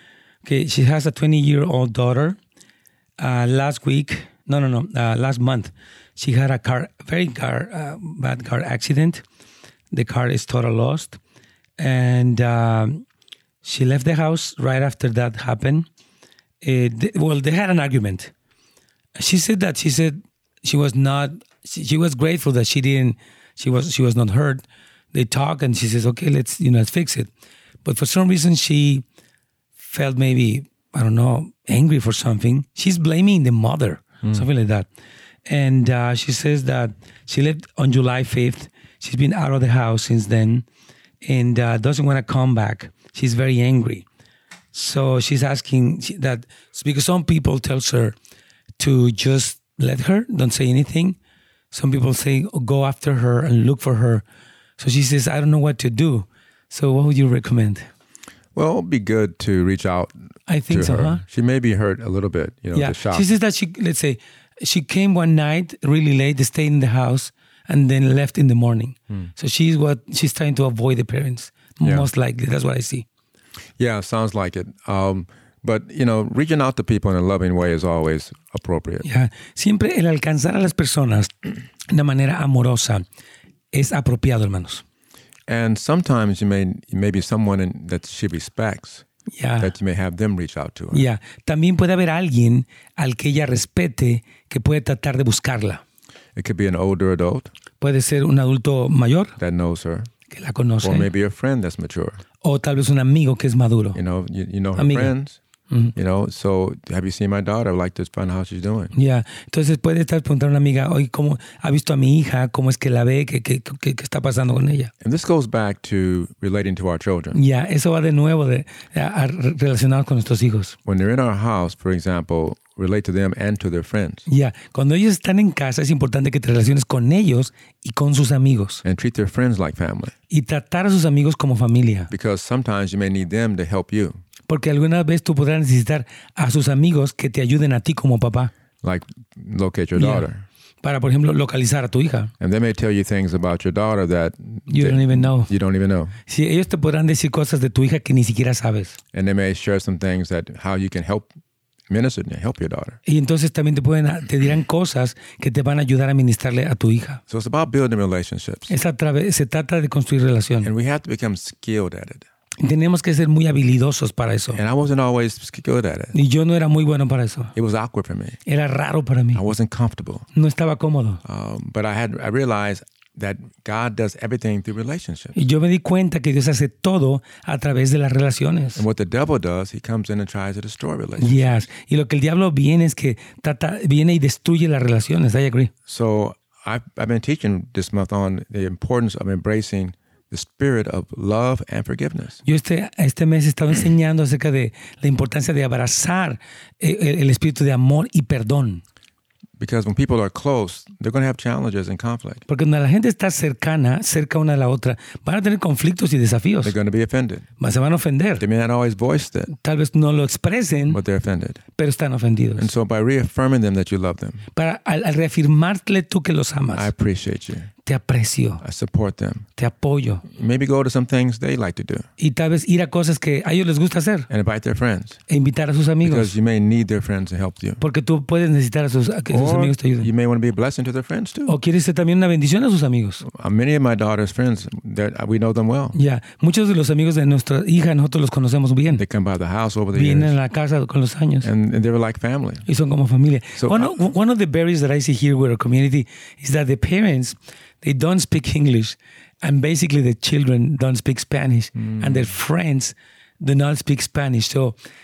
okay, she has a 20 year old daughter. Uh, last week, no, no, no, uh, last month, she had a car, very car, uh, bad car accident. The car is total lost, and um, she left the house right after that happened. Uh, th- well, they had an argument she said that she said she was not she, she was grateful that she didn't she was she was not hurt they talk and she says okay let's you know let's fix it but for some reason she felt maybe i don't know angry for something she's blaming the mother something like that and uh, she says that she left on july 5th she's been out of the house since then and uh, doesn't want to come back she's very angry so she's asking she- that because some people tells her to just let her, don't say anything. Some people say "Oh, go after her and look for her. So she says, I don't know what to do. So what would you recommend? Well, it'd be good to reach out. I think to so, her. huh? She may be hurt a little bit, you know, Yeah. the shock. She says that she let's say she came one night really late, they stayed in the house and then left in the morning. So she's what she's trying to avoid the parents. Hmm. Yeah. Most likely. That's what I see. yeah, sounds like it. Um, but you know, reaching out to people in a loving way is always appropriate. Ya, Siempre el alcanzar a las personas de una manera amorosa es apropiado, hermanos. And sometimes you may maybe someone in, that she respects Ya. that you may have them reach out to her. Ya, también puede haber alguien al que ella respete que puede tratar de buscarla. It could be an older adult Puede ser un adulto mayor that knows her, que la conoce, or maybe a friend that's mature. o tal vez un amigo que es maduro. You know, you, you know her Amiga. friends. You know, so have you seen my daughter? I'd like to find out how she's doing. Ya, entonces puede estar preguntando a una amiga, oye, ¿cómo ha visto a mi hija? ¿Cómo es que la ve? ¿Qué, qué, qué- qué está pasando con ella? And this goes back to relating to our children. Ya, eso va de nuevo de, a- a- relacionado con nuestros hijos. When they're in our house, for example, relate to them and to their friends. Ya, cuando ellos están en casa es importante que te relaciones con ellos y con sus amigos And treat their friends like family y tratar a sus amigos como familia, because sometimes you may need them to help you. porque alguna vez tú podrás necesitar a sus amigos que te ayuden a ti como papá like locate your Yeah. daughter. para, por ejemplo, localizar a tu hija. And they may tell you things about your daughter that You that don't even know. You don't even know. Sí, ellos te podrán decir cosas de tu hija que ni siquiera sabes. And they may share some things that how you can help minister and help your daughter. Y entonces también te pueden te dirán cosas que te van a ayudar a ministrarle a tu hija. So it's about building relationships. Es a través, se trata de construir relación. And we have to become skilled at it. Y Tenemos que ser muy habilidosos para eso. And I wasn't always skilled at it. Y yo no era muy bueno para eso. It was awkward for me. Era raro para mí. I wasn't comfortable. No estaba cómodo. Um, but I had I realized that God does everything through relationships. Y yo me di cuenta que Dios hace todo a través de las relaciones. And what the devil does, he comes in and tries to destroy relationships. Yes. Y lo que el diablo viene es que trata, viene y destruye las relaciones. I agree. So I've, I've been teaching this month on the importance of embracing the spirit of love and forgiveness. Yo este, este mes he estado enseñando acerca de la importancia de abrazar eh, el, el espíritu de amor y perdón. Because when people are close, they're going to have challenges and conflict. Porque cuando la gente está cercana, cerca una a la otra, van a tener conflictos y desafíos. They're going to be offended. Se van a They ofender. may not always voice it, Tal vez no lo expresen, but they're offended. pero están And ofendidos. so by reaffirming them that you love them, Para, al, al reafirmarle tú que los I amas, appreciate you. te aprecio, I support them. te apoyo. Maybe go to some things they like to do Y tal vez ir a cosas que a ellos les gusta hacer and invite their friends. e invitar a sus Because amigos. you may need their friends to help you. Porque tú puedes necesitar a, sus, a que sus Or amigos te you ayuden. may want to be a blessing to their friends too. O quieres ser también una bendición a sus amigos. Uh, Many of my daughter's friends, they're- we know them well. Ya, muchos de los amigos de nuestra hija, nosotros los conocemos bien. They come by the house over the Vienen years. a la casa con los años. and, and they were like family. Y son como familia. So, uh, one, of- one of the barriers that I see here with our community is that the parents, they don't speak English. And basically the children don't speak Spanish. And their Mm. friends do not speak Spanish. So